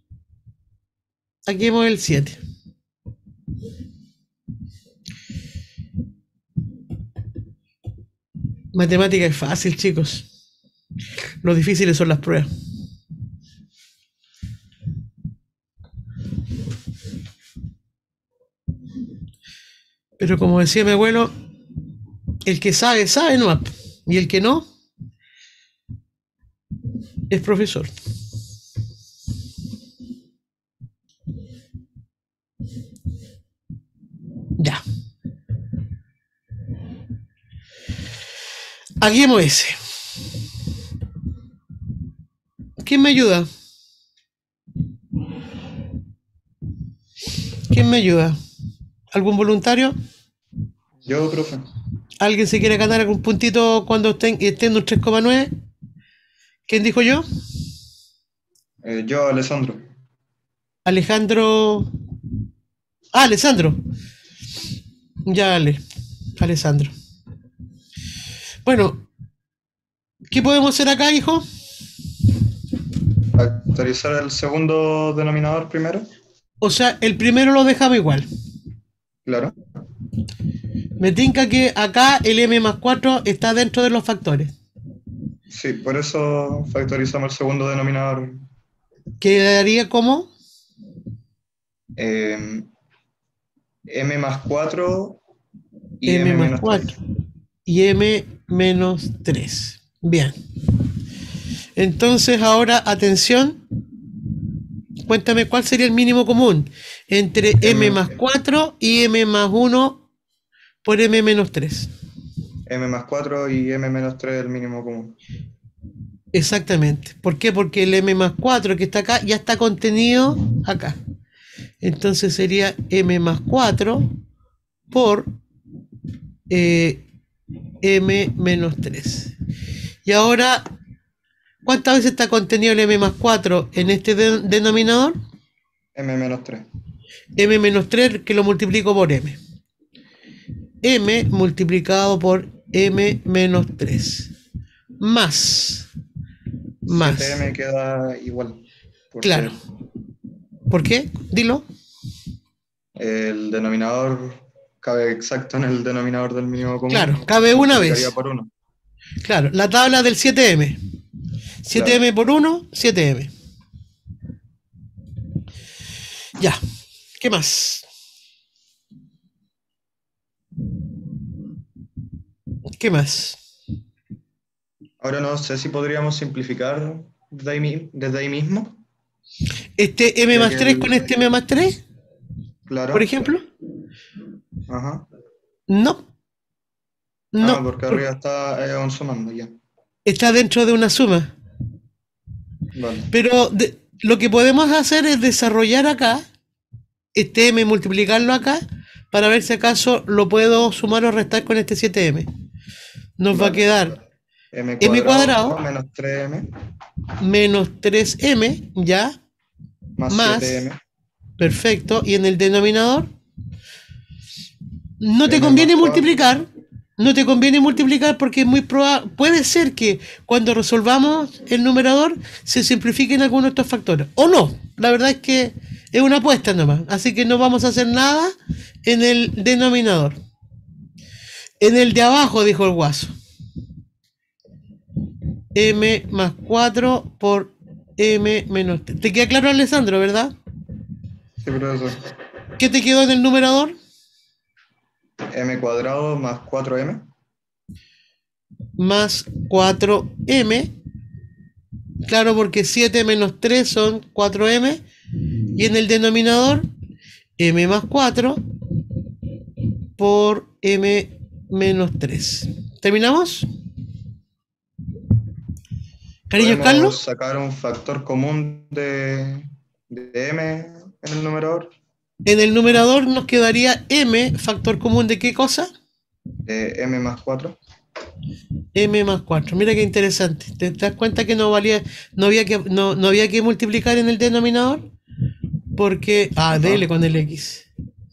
Haguemos el 7. Matemática es fácil, chicos. Lo difíciles son las pruebas. Pero como decía mi abuelo, el que sabe, sabe nomás. Y el que no, es profesor. Ya. Hagamos ese. ¿Quién me ayuda? ¿Quién me ayuda? ¿Algún voluntario? Yo, profe. ¿Alguien se quiere ganar algún puntito cuando estén, esté en un 3,9? ¿Quién dijo yo? Eh, yo, Alessandro. Alejandro. Ah, Alessandro. Ya, dale. Alessandro. Bueno, ¿qué podemos hacer acá, hijo? Factorizar el segundo denominador primero. O sea, el primero lo dejamos igual. Claro. Me tinca que acá el m más 4 está dentro de los factores. Sí, por eso factorizamos el segundo denominador. ¿Quedaría como? Eh, m más 4 y m, m, más menos 4 y m menos 3. Bien. Entonces ahora, atención. Cuéntame cuál sería el mínimo común entre m más 4 y m más 1 por m menos 3. m más 4 y m menos 3 es el mínimo común. Exactamente. ¿Por qué? Porque el m más 4 que está acá ya está contenido acá. Entonces sería m más 4 por eh, m menos 3. Y ahora, ¿cuántas veces está contenido el m más 4 en este de- denominador? m menos 3. m menos 3 que lo multiplico por m. m multiplicado por m menos 3. Más. Más. 7m queda igual. porque Claro. ¿Por qué? Dilo. El denominador cabe exacto en el denominador del mínimo común. Claro, cabe una vez. Por uno. Claro, la tabla del 7M. 7M por 1, 7M. Ya. ¿Qué más? ¿Qué más? Ahora no sé si podríamos simplificar desde ahí, mi- desde ahí mismo. ¿Este M más que 3 el- con este M más 3? Claro. Por ejemplo. Ajá. No. No. Ah, porque arriba está eh, un sumando ya. Está dentro de una suma. Vale. Pero de- lo que podemos hacer es desarrollar acá, este M, multiplicarlo acá, para ver si acaso lo puedo sumar o restar con este 7M. Nos va a quedar M M cuadrado, menos 3M menos 3M, ¿ya? más, Más. 7M. Perfecto. Y en el denominador, no te conviene multiplicar. No te conviene multiplicar porque es muy probable. Puede ser que cuando resolvamos el numerador se simplifiquen algunos de estos factores. O no. La verdad es que es una apuesta nomás. Así que no vamos a hacer nada en el denominador. En el de abajo, dijo el guaso. M más 4 por M menos 3. ¿Te queda claro, Alessandro, verdad? Sí, profesor. ¿Qué te quedó en el numerador? M cuadrado más 4M. Más 4M. Claro, porque 7 menos 3 son 4M. Y en el denominador, M más 4 por M menos 3. ¿Terminamos? Cariño, Podemos Carlos. sacar un factor común de, de M en el numerador. En el numerador nos quedaría M, factor común de qué cosa? De M más 4. M más 4. Mira qué interesante. ¿Te, das cuenta que no valía, no había que, no, no había que multiplicar en el denominador? Porque, ah, dele con el X.